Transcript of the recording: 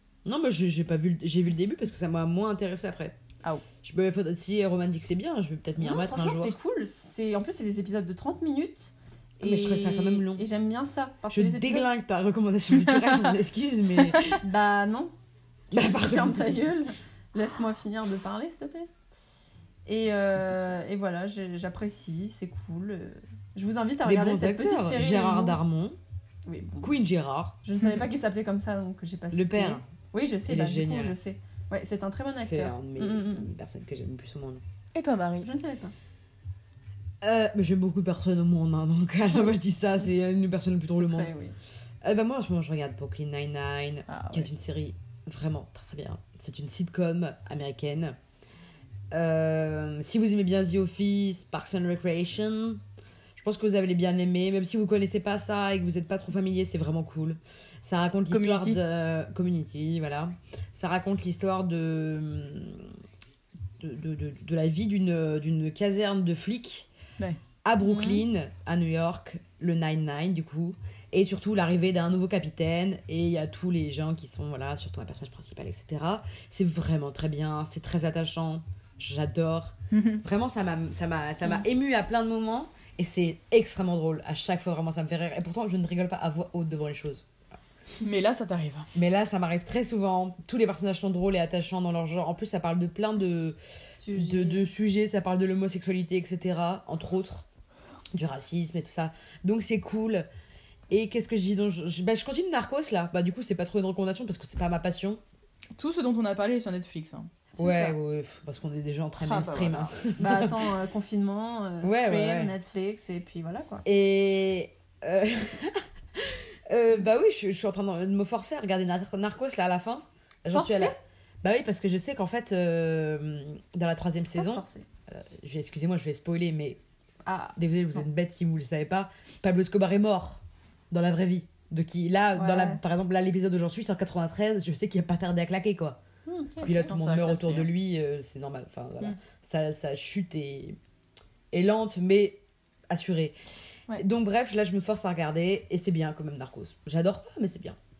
Non, mais j'ai j'ai pas vu. le- J'ai vu le début parce que ça m'a moins intéressé après. Ah, ouais. Je peux- faut- si Roman dit que c'est bien, je vais peut-être m'y Non, remettre un franchement, jour. c'est cool. C'est en plus c'est des épisodes de 30 minutes. Ah, mais je trouvais ça quand même long. Et j'aime bien ça parce Je que les épisodes déglingue ta recommandation culturelle, je m'en excuse, mais. bah non, Bah, pardon. ferme ta gueule. Laisse-moi finir de parler s'il te plaît. Et, euh, et voilà, j'ai- j'apprécie, c'est cool. Euh, Je vous invite à Des regarder bons cette petite acteurs. série. Gérard Humour. Darmon, Oui, bon, Queen Gérard, Je ne savais pas qu'il s'appelait comme ça donc j'ai pas le cité. père. Oui, je sais, Il bah, est du coup, génial. je sais. Ouais, c'est un très bon C'est acteur. un de mes Mm, mm, mm. une personne que j'aime le plus au monde. Et toi, Marie Je ne savais pas. Euh, mais j'aime beaucoup de personnes au monde, hein, donc à chaque fois je dis ça, c'est une personne le plus drôle C'est au monde. très- oui. Euh, bah, moi en ce moment je regarde Brooklyn Nine-Nine, Ah, qui ouais. est une série vraiment très très bien. C'est une sitcom américaine. Euh, si vous aimez bien The Office, Parks and Recreation, je pense que vous allez bien aimer. Même si vous connaissez pas ça et que vous n'êtes pas trop familier, c'est vraiment cool. Ça raconte l'histoire Community. de euh, Community, voilà. Ça raconte l'histoire de hum, de, de- de- de la vie d'une d'une caserne de flics Ouais. à Brooklyn, à New York, le 99 du coup et surtout l'arrivée d'un nouveau capitaine et il y a tous les gens qui sont voilà surtout un personnage principal etc c'est vraiment très bien c'est très attachant J'adore. Vraiment, ça m'a, ça m'a, ça m'a ému à plein de moments. Et c'est extrêmement drôle. À chaque fois, vraiment, ça me fait rire. Et pourtant, je ne rigole pas à voix haute devant les choses. Mais là, ça t'arrive. Mais là, ça m'arrive très souvent. Tous les personnages sont drôles et attachants dans leur genre. En plus, ça parle de plein de, de, de sujets. Ça parle de l'homosexualité, etc. Entre autres, du racisme et tout ça. Donc, c'est cool. Et qu'est-ce que je dis donc, je, je- bah, je continue Narcos là. Bah, du coup, c'est pas trop une recommandation parce que c'est pas ma passion. Tout ce dont on a parlé est sur Netflix. hein. C'est Ouais, ça. ouais, pff, parce qu'on est déjà en train Ah, de bah mainstream. voilà. hein. Bah attends, euh, confinement, euh, Ouais, ouais, stream, ouais. Netflix, et puis voilà quoi. Et. euh, euh, bah oui, je, suis- je suis en train de me forcer à regarder Nar- Narcos là à la fin. J'en suis à la- Forcer Bah oui, parce que je sais qu'en fait, euh, dans la troisième Pas se saison, forcer. je vais- excusez-moi, je vais spoiler, mais Ah, désolé, vous Non. êtes bête si vous le savez pas. Pablo Escobar est mort dans la vraie vie. De qui là, dans Ouais. la, par exemple, là l'épisode où j'en suis, c'est en 93, je sais qu'il a pas tardé à claquer quoi. Hmm, Puis là, tout le Non, monde ça va meurt claquer, autour de hein. lui, euh, c'est normal. Enfin, voilà. Mm. Sa, sa chute est, est lente, mais assurée. Ouais. Donc, bref, là, je me force à regarder, et c'est bien quand même, Narcos. J'adore pas, mais c'est bien.